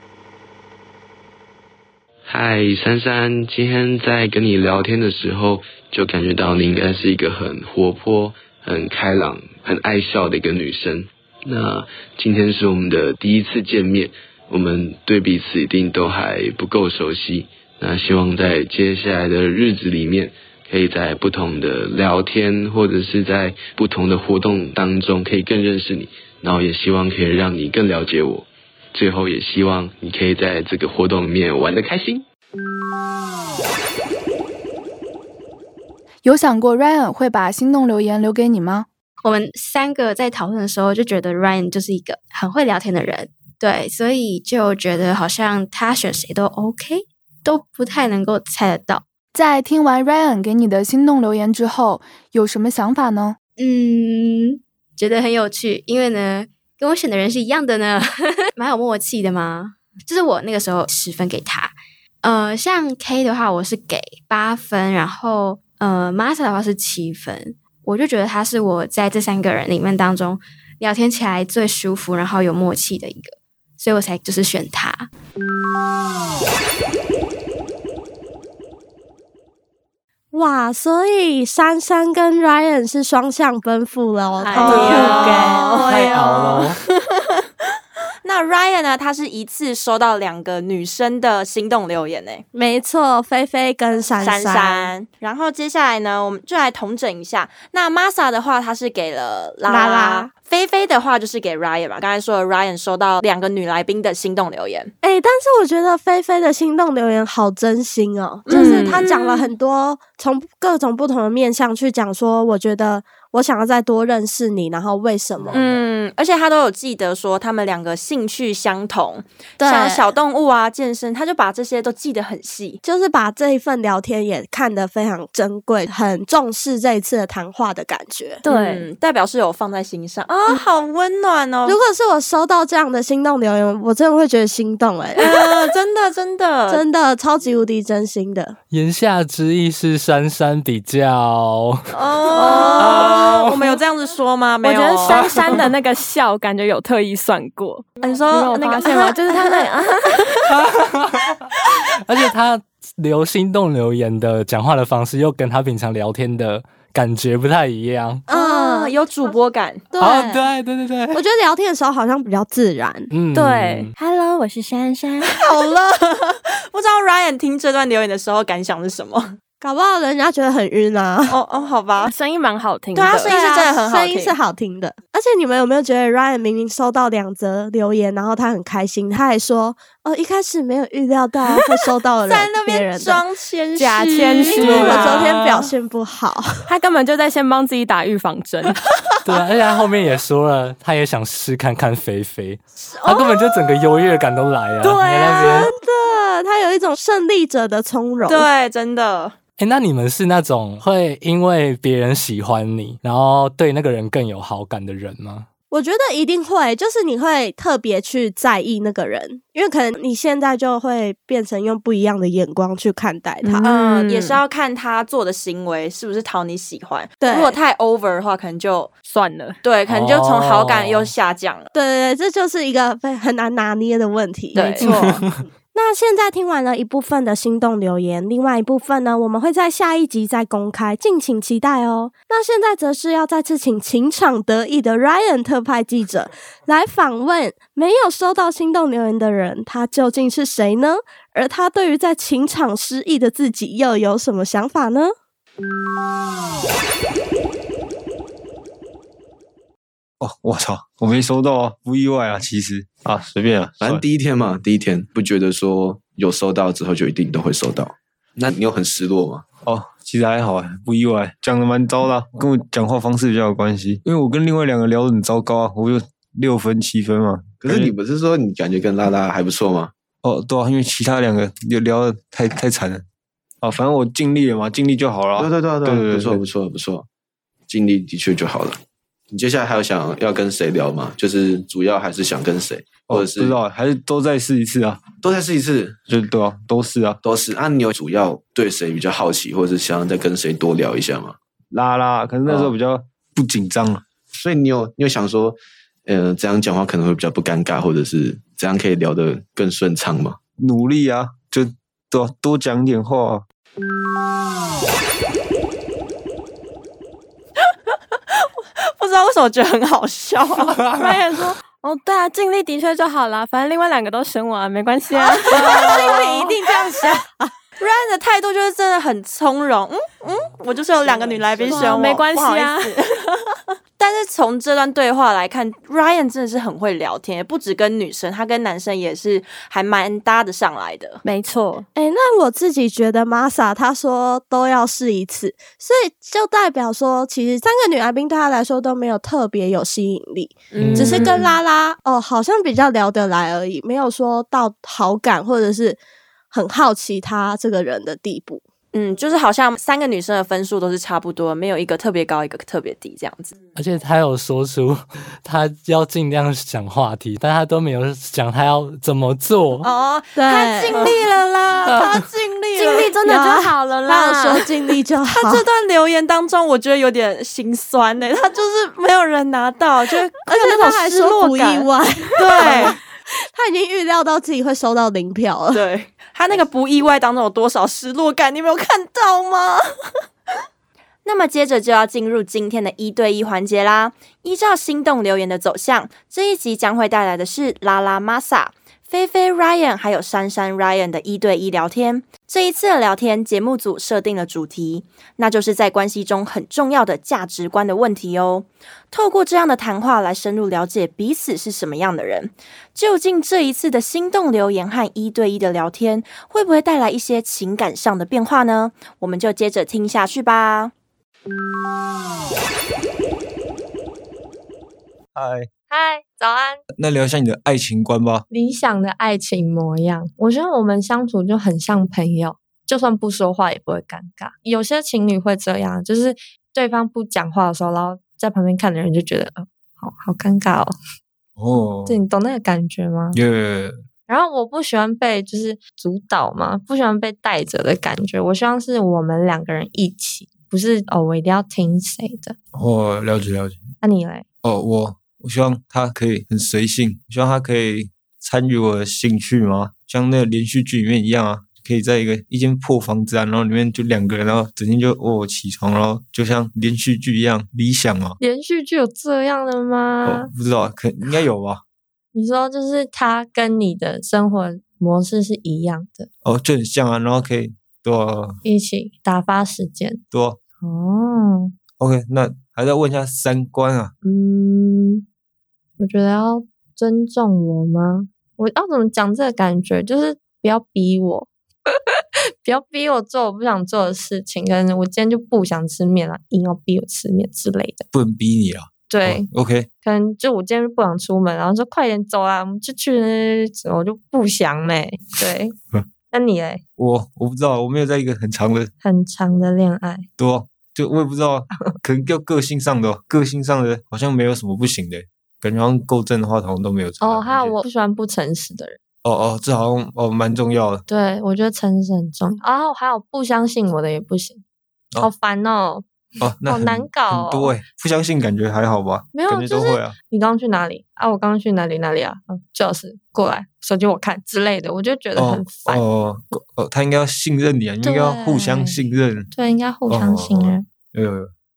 嗨，珊珊，今天在跟你聊天的时候，就感觉到你应该是一个很活泼、很开朗、很爱笑的一个女生。那今天是我们的第一次见面，我们对彼此一定都还不够熟悉。那希望在接下来的日子里面，可以在不同的聊天或者是在不同的活动当中，可以更认识你，然后也希望可以让你更了解我。最后也希望你可以在这个活动里面玩的开心。有想过 Ryan 会把心动留言留给你吗？我们三个在讨论的时候就觉得 Ryan 就是一个很会聊天的人，对，所以就觉得好像他选谁都 OK，都不太能够猜得到。在听完 Ryan 给你的心动留言之后，有什么想法呢？嗯，觉得很有趣，因为呢。跟我选的人是一样的呢， 蛮有默契的嘛。就是我那个时候十分给他，呃，像 K 的话我是给八分，然后呃 Masa 的话是七分，我就觉得他是我在这三个人里面当中聊天起来最舒服，然后有默契的一个，所以我才就是选他。哇，所以珊珊跟 Ryan 是双向奔赴了哦，哎他们互给。呦哎呦那 Ryan 呢？他是一次收到两个女生的心动留言呢、没错，菲菲跟珊珊珊。然后接下来呢，我们就来统整一下。那 Masa 的话，他是给了拉拉拉菲菲的话就是给 Ryan 嘛。刚才说了 Ryan 收到两个女来宾的心动留言，哎、但是我觉得菲菲的心动留言好真心哦，嗯就是她讲了很多，从各种不同的面向去讲说，我觉得我想要再多认识你，然后为什么？嗯，而且他都有记得说他们两个兴趣相同，对像小动物啊、健身，他就把这些都记得很细。就是把这一份聊天也看得非常珍贵，很重视这一次的谈话的感觉。嗯代表是有放在心上啊、好温暖哦！嗯如果是我收到这样的心动留言，我真的会觉得心动哎、 呃，真的真的 真的超级无敌真心的言下之意是珊珊比较，哦，我们有这样子说吗？没 我有觉哦，得珊珊的那个笑，感觉有特意算过。啊你你说有那发个现吗？就是他那里啊，而且她留心动留言的讲话的方式，又跟她平常聊天的感觉不太一样。嗯啊，有主播感，对哦，对对对对，我觉得聊天的时候好像比较自然。嗯，对。 Hello，我是珊珊。好了，不知道 Ryan 听这段留言的时候感想是什么？ 搞不好人家觉得很晕啊。 哦哦，好吧， 声音蛮好听的。对啊，声音是真的很好声听，音是好听的。而且你们有没有觉得 Ryan 明明收到两则留言，然后他很开心，他还说：“哦，一开始没有预料到啊会收到 人在那别边人的装谦虚，假谦虚因为我啊昨天表现不好。 他根本就在先帮自己打预防针。对啊，而且他后面也说了，他也想试看看菲菲，他根本就整个优越感都来了。对那真边，的，他有一种胜利者的从容。对，真的。哎，那你们是那种会因为别人喜欢你，然后对那个人更有好感的人吗？我觉得一定会，就是你会特别去在意那个人，因为可能你现在就会变成用不一样的眼光去看待他。嗯，也是要看他做的行为是不是讨你喜欢。对如果太 over 的话，可能就算了。对，可能就从好感哦又下降了。对对对，这就是一个非很难拿捏的问题。对没错那现在听完了一部分的心动留言，另外一部分呢，我们会在下一集再公开，敬请期待哦。那现在则是要再次请情场得意的 Ryan 特派记者来访问没有收到心动留言的人，他究竟是谁呢？而他对于在情场失意的自己又有什么想法呢？哦，我操，我没收到啊，不意外啊，其实啊，随便啊，反正第一天嘛，第一天不觉得说有收到之后就一定都会收到，那你有很失落吗？哦，其实还好啊，不意外，讲的蛮糟的啊、跟我讲话方式比较有关系。因为我跟另外两个聊得很糟糕啊，我就六分七分嘛。可是你不是说你感觉跟拉拉还不错吗？哦，对啊，因为其他两个聊聊的太太惨了。啊，反正我尽力了嘛，尽力就好了啊。对对对对不错不错不错，尽力的确就好了。你接下来还有想要跟谁聊吗？就是主要还是想跟谁，哦或者是、不知道，还是都再试一次啊，都再试一次，就对啊，都是啊，都是。啊，你有主要对谁比较好奇，或者是想要再跟谁多聊一下吗？拉拉。可是那时候比较不紧张啊，哦所以你有你有想说，呃，这样讲话可能会比较不尴尬，或者是这样可以聊得更顺畅吗？努力啊，就多多讲点话啊、不知道为什么觉得很好笑、啊。 Ryan 说：“哦，对啊，尽力的确就好啦，反正另外两个都选我啊，没关系啊。 你一定这样想。Ryan 的态度就是真的很从容，嗯嗯，我就是有两个女来宾选我，没关系啊不好意思。 但是从这段对话来看，Ryan 真的是很会聊天，不止跟女生，他跟男生也是还蛮搭得上来的。没错，哎、那我自己觉得 Masa 她说都要试一次，所以就代表说，其实三个女来宾对她来说都没有特别有吸引力，嗯只是跟拉拉哦、好像比较聊得来而已，没有说到好感或者是很好奇她这个人的地步。嗯，就是好像三个女生的分数都是差不多，没有一个特别高，一个特别低这样子。而且他有说出他要尽量想话题，但他都没有讲他要怎么做。哦，对他尽力了啦， 他尽力了，尽力真的就好了他啦她有说尽力就好。他这段留言当中，我觉得有点心酸呢、他就是没有人拿到， 就而且那他种还失说落不意感，外，对 他已经预料到自己会收到零票了。对，他那个不意外当中有多少失落感，你没有看到吗？ 那么接着就要进入今天的一对一环节啦。依照心动留言的走向，这一集将会带来的是拉拉 Masa、菲菲 Ryan 还有珊珊 Ryan 的一对一聊天。这一次的聊天，节目组设定了主题，那就是在关系中很重要的价值观的问题哦。透过这样的谈话来深入了解彼此是什么样的人，究竟这一次的心动留言和一对一的聊天，会不会带来一些情感上的变化呢？我们就接着听下去吧。嗨，嗨，早安。哎那聊一下你的爱情观吧。理想的爱情模样，我觉得我们相处就很像朋友，就算不说话也不会尴尬。有些情侣会这样，就是对方不讲话的时候，然后在旁边看的人就觉得，呃、好好尴尬哦。哦，对，你懂那个感觉吗？耶、然后我不喜欢被就是主导嘛，不喜欢被带着的感觉。我希望是我们两个人一起，不是哦，我一定要听谁的。哦，了解了解。那、你嘞？哦，我我希望他可以很随性，希望他可以参与我的兴趣嘛，像那个连续剧里面一样啊，可以在一个一间破房子啊，然后里面就两个人，然后整天就哦起床，然后就像连续剧一样理想嘛。连续剧有这样的吗？哦，不知道，可应该有吧？你说就是他跟你的生活模式是一样的，哦，就很像啊，然后可以对啊一起打发时间。对啊哦， ，OK，那还要问一下三观啊，嗯，我觉得要尊重我吗？我要怎么讲这个感觉？就是不要逼我， 不要逼我做我不想做的事情，跟我今天就不想吃面了，硬要逼我吃面之类的。不能逼你啊。对， OK，可能就我今天不想出门，然后说快点走啊，我们就去，我就不想嘞。对，那你嘞？我我不知道，我没有在一个很长的很长的恋爱，对啊，就我也不知道，可能就个性上的哦，个性上的好像没有什么不行的，感觉好像够正的话，好像都没有错。哦，还有我不喜欢不诚实的人，哦哦，这好像哦蛮重要的。对我觉得诚实很重要。然后哦还有不相信我的也不行，好烦哦。哦，那好很难搞哦很多哎，不相信感觉还好吧？没有感觉就都是会啊。你刚刚去哪里啊？我刚刚去哪里哪里啊？啊最好是过来，手机我看之类的，我就觉得很哦烦。哦哦，他应该要信任你啊，你们应该要互相信任。对，应该互哦相信任，呃，